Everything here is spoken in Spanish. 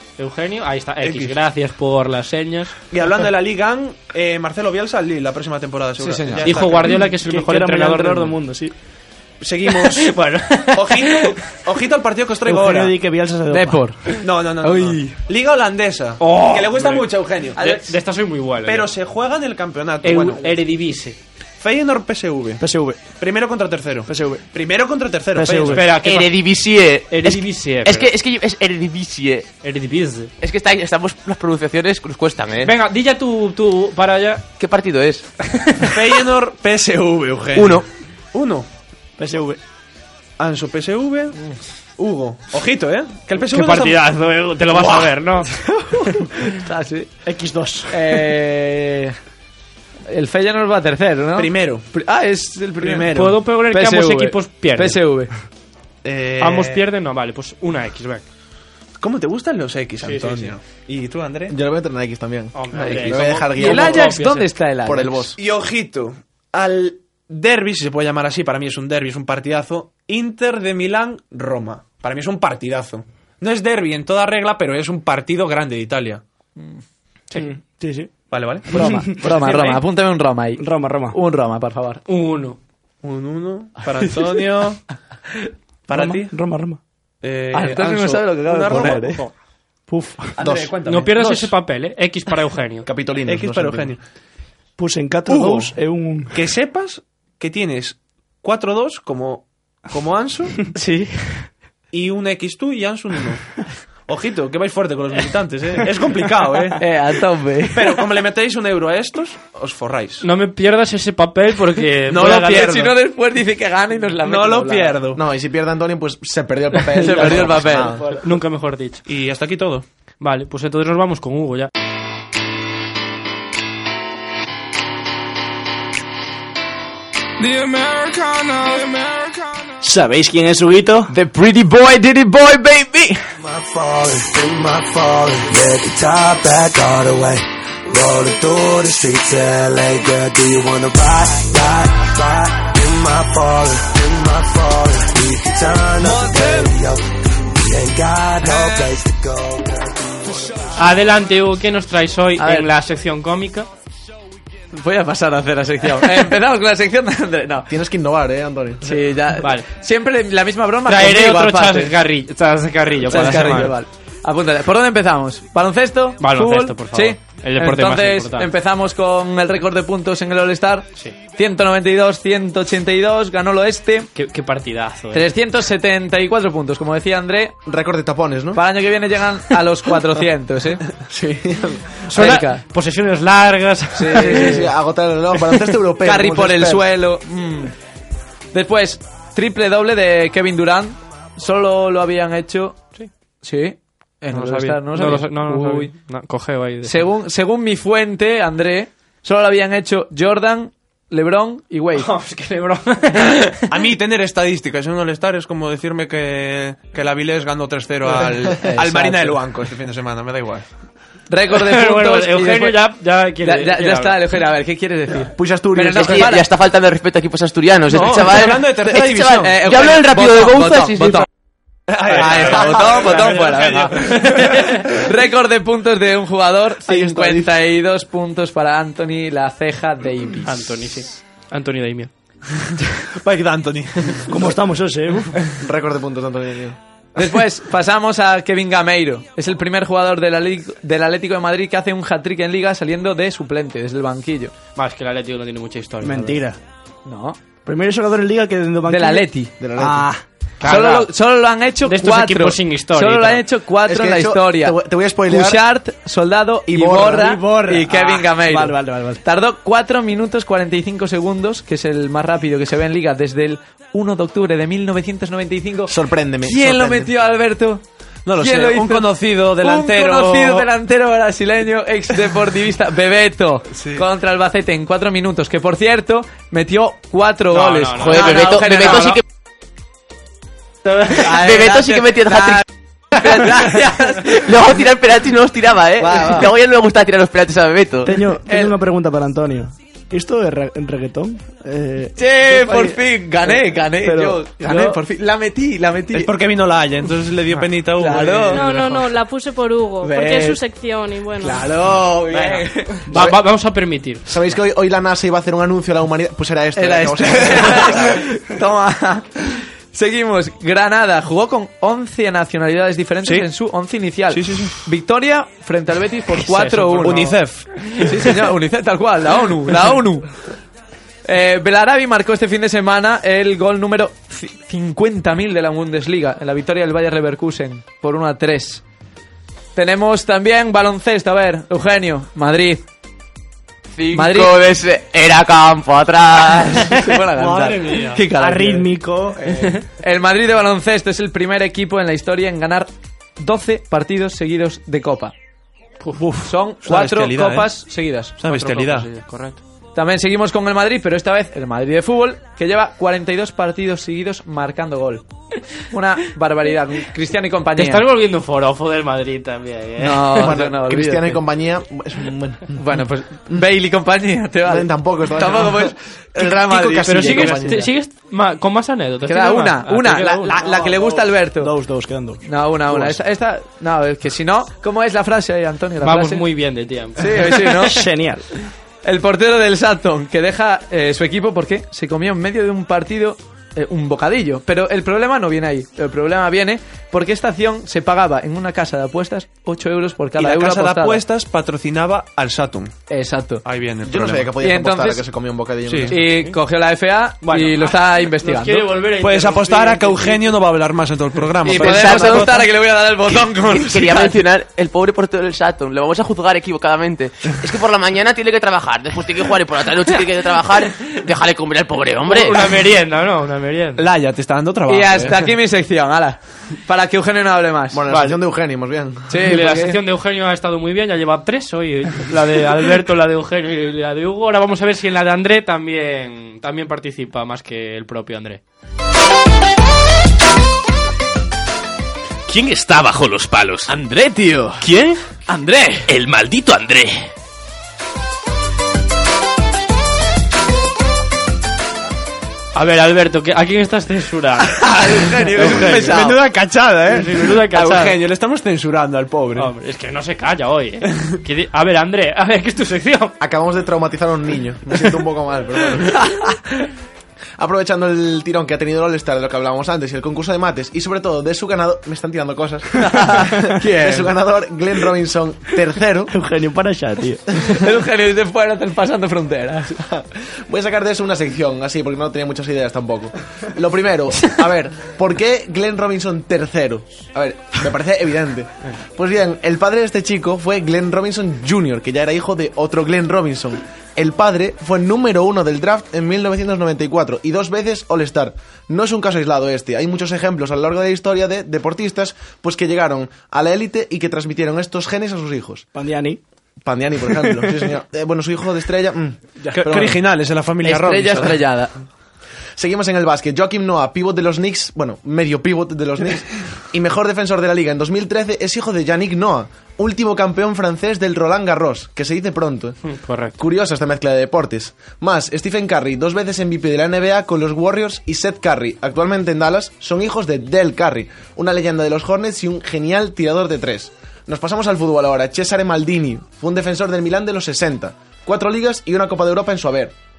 Eugenio, ahí está. X. X. Gracias por las señas. Y hablando de la Liga, eh, Marcelo Bielsa al Lille la próxima temporada, seguro. Sí, señor. Ya Dijo está. Guardiola que es el Que- mejor que era muy entrenador del entrenador mundo. del mundo, sí. Seguimos. Bueno, ojito, ojito al partido que os traigo Eugenio ahora. di que Bielsa se Depor. No, no, no. no, Uy. no. Liga holandesa. que le gusta mucho a Eugenio. de, de esta soy muy bueno. Pero yo. se juega en el campeonato. Eu- eh. Bueno, Eredivisie. Feyenoord PSV. PSV. Primero contra tercero. PSV. Primero contra tercero. PSV. Feyenoord. Espera, ¿qué pasa? Eredivisie. Eredivisie. Es que, pero- es que yo- es Eredivisie. Eredivisie. Es que está, estamos, las pronunciaciones que nos cuestan, ¿eh? Venga, di ya tú, tú para allá. ¿Qué partido es? Feyenoord PSV, Eugenio. Uno. Uno. PSV. Anso PSV. Hugo. Ojito, ¿eh? Que el Qué PSV. no está- partidazo, eh, te lo vas a ver, ¿no? X2. Eh, el Feyenoord va tercero, ¿no? Primero. Pri- Ah, es el primero. Primero. Puedo poner que ambos equipos pierden. PSV. Eh, Ambos pierden, no, vale, pues una X, venga. ¿Cómo te gustan los X, Sí, sí, Antonio? ¿Y tú, André? Yo le voy a tener X también. Hombre, Le hombre, voy a dejar ¿Y el guiado Ajax? obvio, sí. ¿Dónde está el Ajax? por el boss. Y ojito, al derby, si se puede llamar así, para mí es un derby, es un partidazo. Inter de Milán-Roma. Para mí es un partidazo. No es derby en toda regla, pero es un partido grande de Italia. Sí, sí. Vale, vale. Roma, Roma, Roma. Apúntame un Roma ahí. Roma, Roma. Un Roma, por favor. Uno. Un 1 para Antonio. para Roma, ti. Roma, Roma. Eh, Ah, entonces no Anso, sabe lo que acaba de una Roma. poner, eh. Ojo. Puf. André, Dos. cuéntame. No pierdas Dos. ese papel, ¿eh? X para Eugenio. Capitolino. X para Eugenio. Puse en 4 Hugo. 2 e un Que sepas que tienes 4-2 como, como Ansu Sí. y un X tú y Ansu un 1. Ojito, que vais fuerte con los militantes, ¿eh? Es complicado, ¿eh? Eh, a tope. Pero como le metéis un euro a estos, os forráis. No me pierdas ese papel porque... No voy a lo ganar. pierdo. Si no, después dice que gana y nos la No, mete lo doblada. pierdo. No, y si pierde Antonio, pues se perdió el papel. Se perdió el No pasa papel. nada. Nunca mejor dicho. Y hasta aquí todo. Vale, pues entonces nos vamos con Hugo ya. ¿Sabéis quién es Huguito? The Pretty Boy, Diddy Boy, baby. my falling, in my falling. Let the top back all the way. Rolling through the streets of LA, girl, do you wanna ride, ride, ride? In my falling, in my falling. We can turn up the radio. We ain't got no place to go, girl. Adelante, Hugo, ¿qué nos traes hoy A ver. en la sección cómica? Voy a pasar a hacer la sección. Eh, empezamos con la sección de André. No. Tienes que innovar, eh, Antonio. Sí, ya. Vale. Siempre la misma broma. Traeré contigo, otro aparte. chascarrillo, chascarrillo para la Chascarrillo, semana. vale. Apúntate. ¿Por dónde empezamos? ¿Baloncesto? Baloncesto, ¿Fútbol? por favor. Sí. El deporte más Entonces, importante. empezamos con el récord de puntos en el All-Star. Sí. 192, 182, ganó el Oeste. Qué, qué partidazo, eh. 374 puntos, como decía André. Récord de tapones, ¿no? Para el año que viene llegan a los 400, ¿eh? Sí. Son la- posesiones largas. Sí, Sí, sí, sí, agotar el reloj. Baloncesto europeo. Carry como se por el espera. suelo. mm. Después, triple doble de Kevin Durant. Solo lo habían hecho. Sí. Sí. En No el lo sabía. All-Star, No no lo lo sa- sabía. no, no lo Uy. sabía. No, cogeo ahí. de- Según, según mi fuente, André, solo lo habían hecho Jordan, LeBron y Wade. Vamos, que Lebron. A mí tener estadísticas en un All-Star es como decirme que, que el Avilés ganó 3-0 al, al Exacto. Marina de Luanco este fin de semana, me da igual. Récord de puntos. Bueno, bueno, y Eugenio después- ya, ya quiere- Ya, ya- quiere ya está, hablar. Eugenio. A ver, ¿qué quieres decir? Pues Asturias. Pero no, Es que para. ya, ya está faltando el respeto a equipos asturianos. No, este estoy chaval, hablando de tercera este chaval- división. yo hablo del rápido de Botón, Gouza. botón, sí, sí, botón. Ahí Ahí Ah, está, botón, botón, fuera, pues, venga. Récord de puntos de un jugador, 52 puntos para Anthony La Ceja Davis. Anthony, sí. Anthony Daimiel. Mike D'Antoni. ¿Cómo estamos ese? eh? Uf. Récord de puntos de Antonio. Después pasamos a Kevin Gameiro. Es el primer jugador de la lig- del Atlético de Madrid que hace un hat-trick en liga saliendo de suplente, desde el banquillo. Más que el Atlético no tiene mucha historia. Mentira. No. Primeros jugadores en liga que desde banquillo- Atleti. Del Atleti. Ah, Solo lo, solo lo han hecho De estos cuatro. equipos sin historia y Solo lo tal. han hecho cuatro Es que en la de hecho, historia. te voy- te voy a spoilear. Cushart, Soldado, Iborra. Iborra, y Kevin Ah, Gameiro. vale, vale, vale, vale. Tardó 4 minutos 45 segundos, que es el más rápido que se ve en liga desde el 1 de octubre de 1995. Sorpréndeme. ¿Quién lo sorpréndeme. metió, Alberto? No lo ¿Quién sé, lo un hizo? conocido delantero. Un conocido delantero brasileño, ex deportivista, Bebeto, Sí. contra Albacete en 4 minutos, que por cierto, metió 4 No, goles. no, no. Joder, No, no, Bebeto, Eugenio, Bebeto no, sí no. que. Bebeto sí que metió el hat-trick. Gracias. Luego tirar penaltis no los tiraba, eh. Va, va. Luego ya no le gustaba tirar los penaltis a Bebeto. Teño, tengo una pregunta para Antonio. ¿Esto es re- reggaetón? Eh, Che, por fin, gané, gané. Pero- eh, yo gané, por fin. La metí, la metí. Es porque vino la Haya, entonces le dio penita a Hugo. Claro. Y- No, no, no, la puse por Hugo, porque es su ¿Ves? sección y bueno. Claro, bien. Va- va- vamos a permitir. ¿Sabéis que hoy, hoy la NASA iba a hacer un anuncio a la humanidad? Pues era este. Era ¿no? O este. sea, Toma. Seguimos. Granada jugó con 11 nacionalidades diferentes en su 11 inicial. Sí, sí, sí. Victoria frente al Betis por 4-1. UNICEF. Sí, señor, UNICEF tal cual, la ONU, la ONU. Eh, Belarabi marcó este fin de semana el gol número ci- 50.000 de la Bundesliga en la victoria del Bayer Leverkusen por 1 a 3. Tenemos también baloncesto, a ver, Eugenio, Madrid. Cinco Madrid. de se- Era campo atrás. Se pone a cantar. Qué carácter. arrítmico. eh, El Madrid de baloncesto es el primer equipo en la historia en ganar 12 partidos seguidos de copa. Son una cuatro bestialidad, ¿eh? copas seguidas. una bestialidad. copas seguidas, correcto. También seguimos con el Madrid, pero esta vez el Madrid de fútbol, que lleva 42 partidos seguidos marcando gol. Una barbaridad. Cristiano y Te compañía. estás volviendo forofo del Madrid también, eh. No, bueno, yo no, Cristiano y olvídate. compañía es un buen- Bueno, pues Bale y compañía, te vale. Vale, tampoco, ¿eh? está- Tampoco, pues. El Real Tico Madrid. Casillas. Pero Sí, sigues, compañero. te- sigues ma- con más anécdotas. Queda ¿Tienes una, más? Ah, una, te la, queda la- la que le gusta a Alberto. dos, dos, quedan dos. No, una, una. Esta, esta- no, es que si no, ¿cómo es la frase ahí, Antonio? La Vamos frase? muy bien de tiempo. Sí, hoy sí, ¿no? Genial. El portero del Saturn, que deja eh, su equipo porque se comió en medio de un partido eh, un bocadillo. Pero el problema no viene ahí. El problema viene porque esta acción se pagaba en una casa de apuestas 8 euros por Y cada la euro casa de apostado. apuestas patrocinaba al Saturn. Exacto. Ahí viene el Yo no problema. sabía que Y podía apostar entonces- a que se comía un bocadillo. Sí. Sí. Y cogió la FA y lo está investigando. quiere volver a Puedes interrumpir. apostar a que Eugenio no va a hablar más en todo el programa. Y pero- podemos Pensando- apostar a que le voy a dar el botón con- Quería mencionar el pobre portero del Saturn. Lo vamos a juzgar equivocadamente. Es que por la mañana tiene que trabajar, después tiene que jugar y por la tarde noche tiene que trabajar. Déjale comer al pobre hombre. Una merienda, ¿no? Una merienda. Laia, te está dando trabajo. Y ¿eh? hasta aquí mi sección, ala. Para que Eugenio no hable más. Bueno, la sección de Eugenio, más bien. sí, la porque- sección de Eugenio ha estado muy bien, ya lleva tres hoy. La de Alberto, la de Eugenio y la de Hugo. Ahora vamos a ver si en la de André también, también participa más que el propio André. ¿Quién está bajo los palos? André, tío. ¿Quién? André. El maldito André. A ver, Alberto, ¿qué- ¿a quién estás censurando? Eugenio, es un Eugenio. pesado. Menuda cachada, ¿eh? Sí, menuda cachada. Eugenio, le estamos censurando al ¿Eh? pobre. Ah, Hombre, es que no se calla hoy. ¿eh? Que di- A ver, André, a ver, ¿qué es tu sección? Acabamos de traumatizar a un niño. Me siento un poco mal, pero bueno. Aprovechando el tirón que ha tenido el All-Star de lo que hablábamos antes y el concurso de mates, y sobre todo de su ganador. Me están tirando cosas. De su ganador, Glenn Robinson, tercero. Eugenio para allá, tío. Eugenio desde fuera del pasando fronteras. Voy a sacar de eso una sección, así, porque no tenía muchas ideas tampoco. Lo primero, a ver, ¿por qué Glenn Robinson tercero? A ver, me parece evidente. Pues bien, el padre de este chico fue Glenn Robinson Jr., que ya era hijo de otro Glenn Robinson. El padre fue número uno del draft en 1994 y dos veces All-Star. No es un caso aislado este, hay muchos ejemplos a lo largo de la historia de deportistas pues que llegaron a la élite y que transmitieron estos genes a sus hijos. Pandiani. Pandiani, por ejemplo. Sí, señor. Eh, bueno, su hijo de estrella... mm. Qué- Qué, Pero bueno. originales en la familia Estrella Robinson. ¿eh? estrellada. Seguimos en el básquet. Joaquim Noah, pívot de los Knicks, bueno, medio pívot de los Knicks, y mejor defensor de la liga en 2013, es hijo de Yannick Noah, último campeón francés del Roland Garros, que se dice pronto. ¿eh? Hmm. Correcto. Curiosa esta mezcla de deportes. Más, Stephen Curry, dos veces MVP de la NBA con los Warriors y Seth Curry, actualmente en Dallas, son hijos de Del Curry, una leyenda de los Hornets y un genial tirador de tres. Nos pasamos al fútbol ahora. Cesare Maldini, fue un defensor del Milán de los 60, cuatro ligas y una Copa de Europa en su haber.